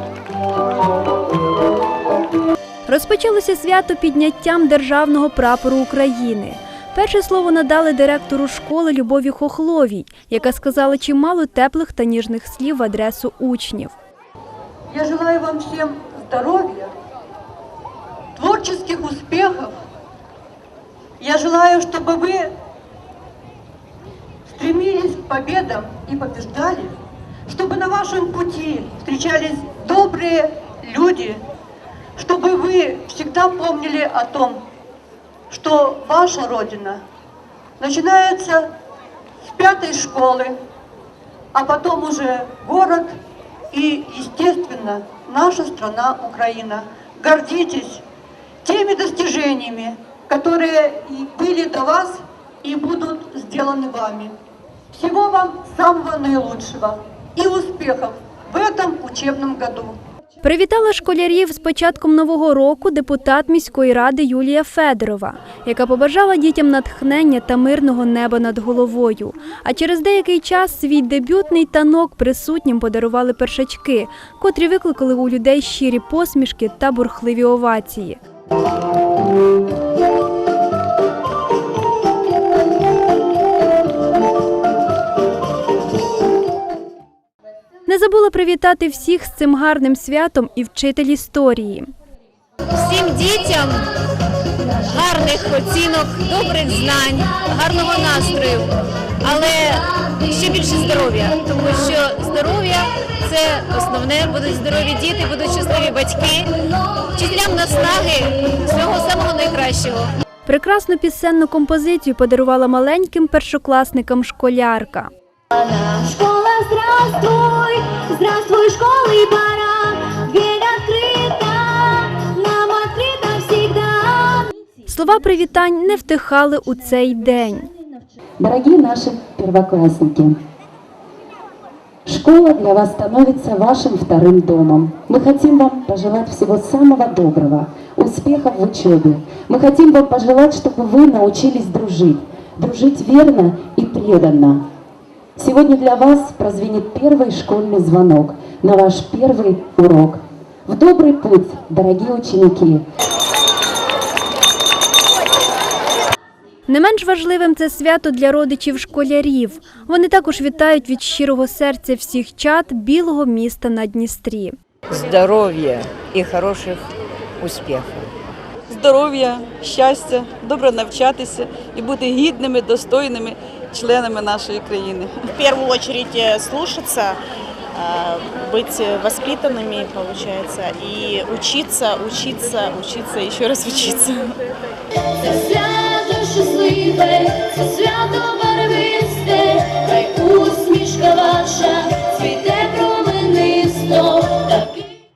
Розпочалося свято підняттям державного прапору України. Перше слово надали директору школи Любові Хохловій, яка сказала чимало теплих та ніжних слів в адресу учнів. Я желаю вам всім здоров'я, творчих успіхів. Я желаю, щоб ви стремились к победам і побеждали, щоб на вашому пути встречались добрі люди. Чтобы вы всегда помнили о том, что ваша Родина начинается с пятой школы, а потом уже город и, естественно, наша страна Украина. Гордитесь теми достижениями, которые были до вас и будут сделаны вами. Всего вам самого наилучшего и успехов в этом учебном году. Привітала школярів з початком нового року депутат міської ради Юлія Федорова, яка побажала дітям натхнення та мирного неба над головою. А через деякий час свій дебютний танок присутнім подарували першачки, котрі викликали у людей щирі посмішки та бурхливі овації. Забула привітати всіх з цим гарним святом і вчитель історії. всім дітям гарних оцінок, добрих знань, гарного настрою, але ще більше здоров'я, тому що здоров'я це основне, будуть здорові діти, будуть щасливі батьки, вчителям наснаги, всього самого найкращого. Прекрасну пісенну композицію подарувала маленьким першокласникам школярка. Школа, здравствуй, здравствуй, школы, пора, дверь открыта, нам открыта всегда. Слова привітань не втихали у цей день. Дорогие наши первоклассники, Школа для вас становиться вашим вторым домом. Ми хотим вам пожелати всего самого доброго, успехов в учебе. Ми хотим вам пожелати, щоб ви научились дружити, Дружить верно і преданно. Сегодня для вас прозвенит первый школьный звонок на ваш первый урок. В добрый путь, дорогие ученики! Не менш важливим це свято для родичів школярів. Вони також вітають від щирого серця всіх чад білого міста на Дністрі. Здоров'я і хороших успіхів здоров'я, щастя, добре навчатися і бути гідними, достойними членами нашої країни. В першу чергу слухатися, е, бути воспитанными, получается, и учиться, учиться, учиться, еще раз учиться. Це свято щасливе, це свято барвисте, хай усмішка ваша цвіте променисто.